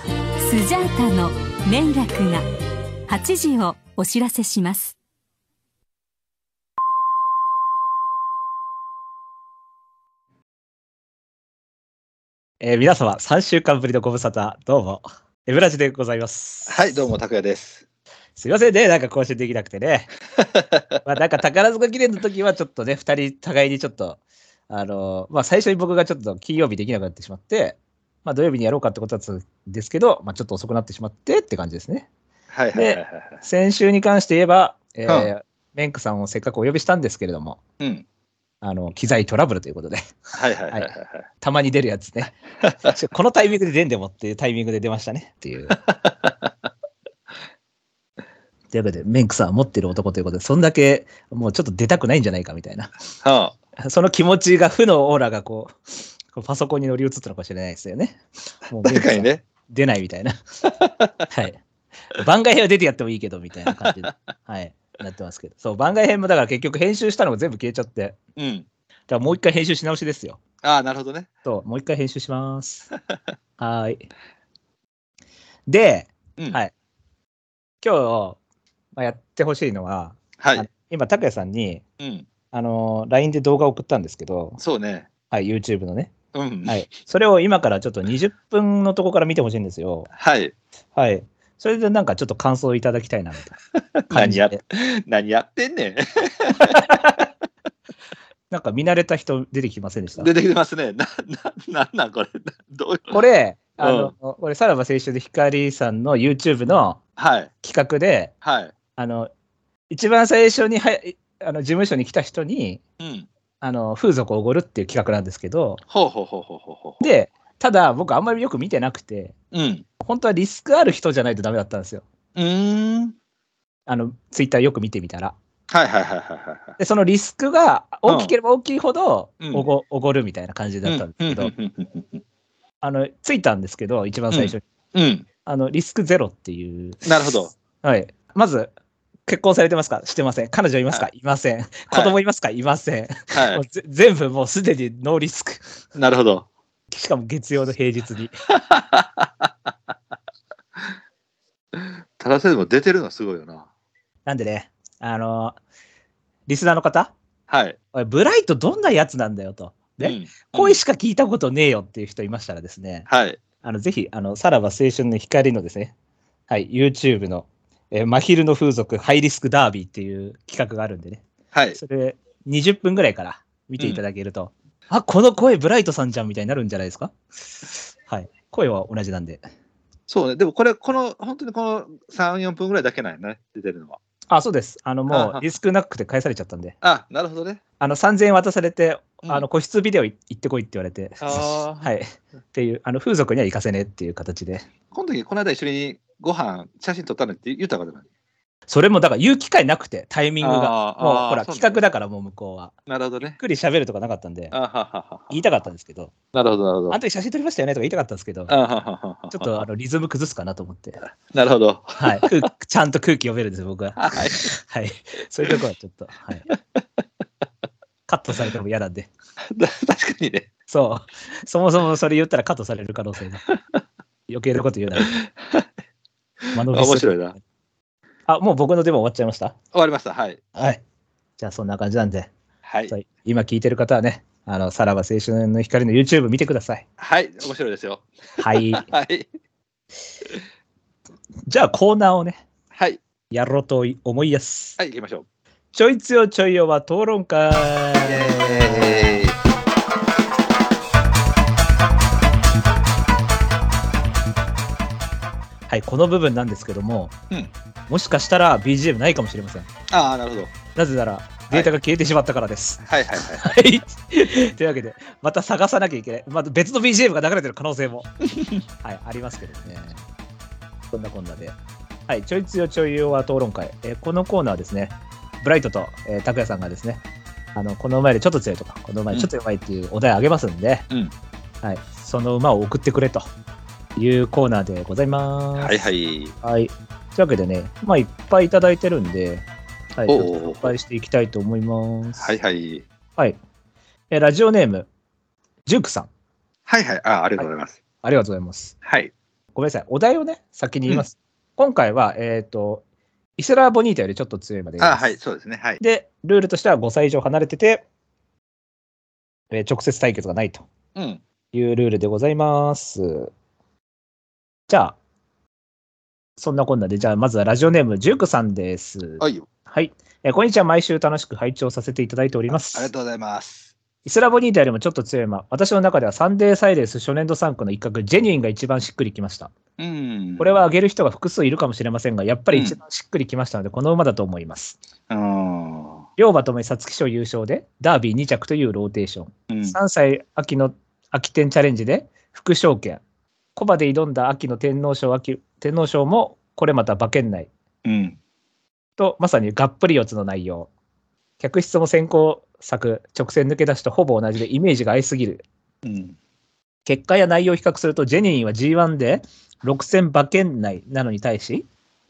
スジャータの連絡が8時をお知らせしますえー皆様、3週間ぶりのご無沙汰、どうも、エブラジでございます。はい、どうも、拓也です。すいませんね、なんか更新できなくて ね。まあなんか宝塚記念の時は、ちょっとね、2人、互いにちょっと、あのーまあ最初に僕がちょっと金曜日できなくなってしまって、まあ土曜日にやろうかってことだったんですけど、まあちょっと遅くなってしまってって感じですね。はいはいはいはい。先週に関して言えば、えーメンクさんをせっかくお呼びしたんですけれども、うん。あの機材トラブルということで、はいはいはいはい。たまに出るやつ ね。このタイミングで出んでもっていうタイミングで出ましたねって いう。というわけで、メンクさんは持ってる男ということで、そんだけもうちょっと出たくないんじゃないかみたいな。はその気持ちが、負のオーラがこう、こうパソコンに乗り移ったのかもしれないですよね。もうあ、確かにメンクさんね。出ないみたいな。はい。番外編は出てやってもいいけどみたいな感じ で、はい、なってますけど。そう、番外編もだから結局編集したのが全部消えちゃって、だかうん。らもう一回編集し直しですよ。ああ、なるほどね。と、もう一回編集します。 はーい。で、うん。はい今日、まあ、やってほしいのは、はい。あ今、拓也さんに、うん。あのー LINE で動画を送ったんですけど、そうね。はい、YouTube のね。うん。は。い。それを今からちょっと20分のとこから見てほしいんですよ。はい。はい。それでなんかちょっと感想をいただきたいな、みたいな感じ何やっで。何やってんねん。なんか見慣れた人出てきませんでした出てきてますね。な、な、なんなんこれ。どういう。これ、あの、これ、さらば青春で光さんの YouTube のはい。企画で、はい。あの、一番最初にはやあの事務所に来た人に、うん。あの、風俗をおごるっていう企画なんですけど、ほうほうほうほうほうほう。で、ただ僕あんまりよく見てなくて、うん。本当はリスクある人じゃないとダメだったんですよ。うーん。あの、ツイッターよく見てみたら。はいはいはいはいはいはい。で、そのリスクが大きければ大きいほど、うんおご、おごるみたいな感じだったんですけど、うんうんうんうんあの、ついたんですけど、一番最初に。うんうんあの、リスクゼロっていう。なるほ ど。はい。まず、結婚されてますかしてません。彼女いますかいません。子供いますかいません。もはう ぜ全部もうすでにノーリスク。い。なるほど。しかも月曜の平日に。ただせずも出てるのすごいよな。なんでね、あのリスナーの方、はい。おいブライトどんなやつなんだよと。ねうん。声しか聞いたことねえよっていう人いましたらですね、はい。あのぜひ、あのさらば青春の光のですね、はい、YouTube の、えー真昼の風俗ハイリスクダービーっていう企画があるんでね、はい。それ20分ぐらいから見ていただけると、あこの声ブライトさんじゃんみたいになるんじゃないですか。はい、声は同じなんで。そうね、でもこれ、この、本当にこの3、4分ぐらいだけなんやね、出てるのは。あ、そうです。あのあもはうリスクなくて返されちゃったんで。あ、なるほどね。あの3000円渡されて、うんあの個室ビデオい行ってこいって言われて、あー はい。っていう、あの風俗には行かせねえっていう形で、この時、この間一緒にご飯写真撮ったのって言ったかとない。それもだから言う機会なくて、タイミングがあ。ーもうあーほら、そうなん企だ画だからもう向こうは。なるほどゆっね。くり喋るとかなかったんであ、はははは言いたかったんですけど、なるほど、なるあほの時写真撮りましたよねとか言いたかったんですけど、ちど。ょあははははっとあのリズム崩すかなと思って、なるほど。はい。空ちゃんと空気読めるんですよ、僕は。はい。 はい。そういうとこはちょっと、はい。カットされても嫌なんで。だ確かにね。そう。 そもそもそれ言ったらカットされる可能性 が。余計なこと言うなら。間延びする面白いな。終あ、もう僕のデモ終わっちゃいましたわりました。はい。はい。じゃあそんな感じなんで、はい。はい今聞いてる方はね、あの、さらば青春の光の YouTube 見てください。はい。面白いですよ。 はい。はい。じゃあコーナーをね、はい。やろうと思いやす。はい、行きましょう。ちょいつよちょいよは討論会。イエーイはい、この部分なんですけども、うんもしかしたら BGM ないかもしれません。ああ、なるほど。なぜなら、データが消えてしまったからです。はいはいはい。はい。 というわけで、また探さなきゃいけない。また別の BGM が流れてる可能性 も、はい、ありますけどね。こんなこんなで。はい、ちょいつよちょいよは討論会。えーこのコーナーはですね、ブライトと、えー、拓也さんがですね、あの、この前でちょっと強いとか、この前ちょっと弱いっていうお題あげますんで、うんはい、その馬を送ってくれというコーナーでございます。はいはい。はい。というわけでね、まあ、いっぱいいただいてるんで、はい、ちおょうっと紹介していきたいと思います。はいはい。はい。えーラジオネーム、ジュークさん。はいはい。あありがとうございます。ありがとうございます。はい。ごめんなさい。お題をね、先に言います。今回は、えっ、と、イスラーボニータよりちょっと強いまで言いあますはい、そうですね。はい。で、ルールとしては5歳以上離れてて、えー直接対決がないとうん。いうルールでございます。じゃあ、そんなこんなで、じゃあまずはラジオネーム、ジュークさんです。はいよ。はい。えーこんにちは。毎週楽しく拝聴させていただいております。ありがとうございます。イスラボニータよりもちょっと強いま、私の中ではサンデーサイレンス初年度3区の一角、ジェニインが一番しっくりきました。うん。これは挙げる人が複数いるかもしれませんが、やっぱり一番しっくりきましたので、この馬だと思います。うん。う両馬ともに皐月賞優勝で、ダービー2着というローテーション。ん。 3歳秋の秋天チャレンジで副賞券。コバで挑んだ秋の天皇賞、秋天皇賞もこれまた馬券内うん。と、まさにがっぷり四つの内容。客室も先行策、直線抜け出しとほぼ同じでイメージが合いすぎる。うん。結果や内容を比較すると、ジェニーンは G1 で6戦馬券内なのに対し、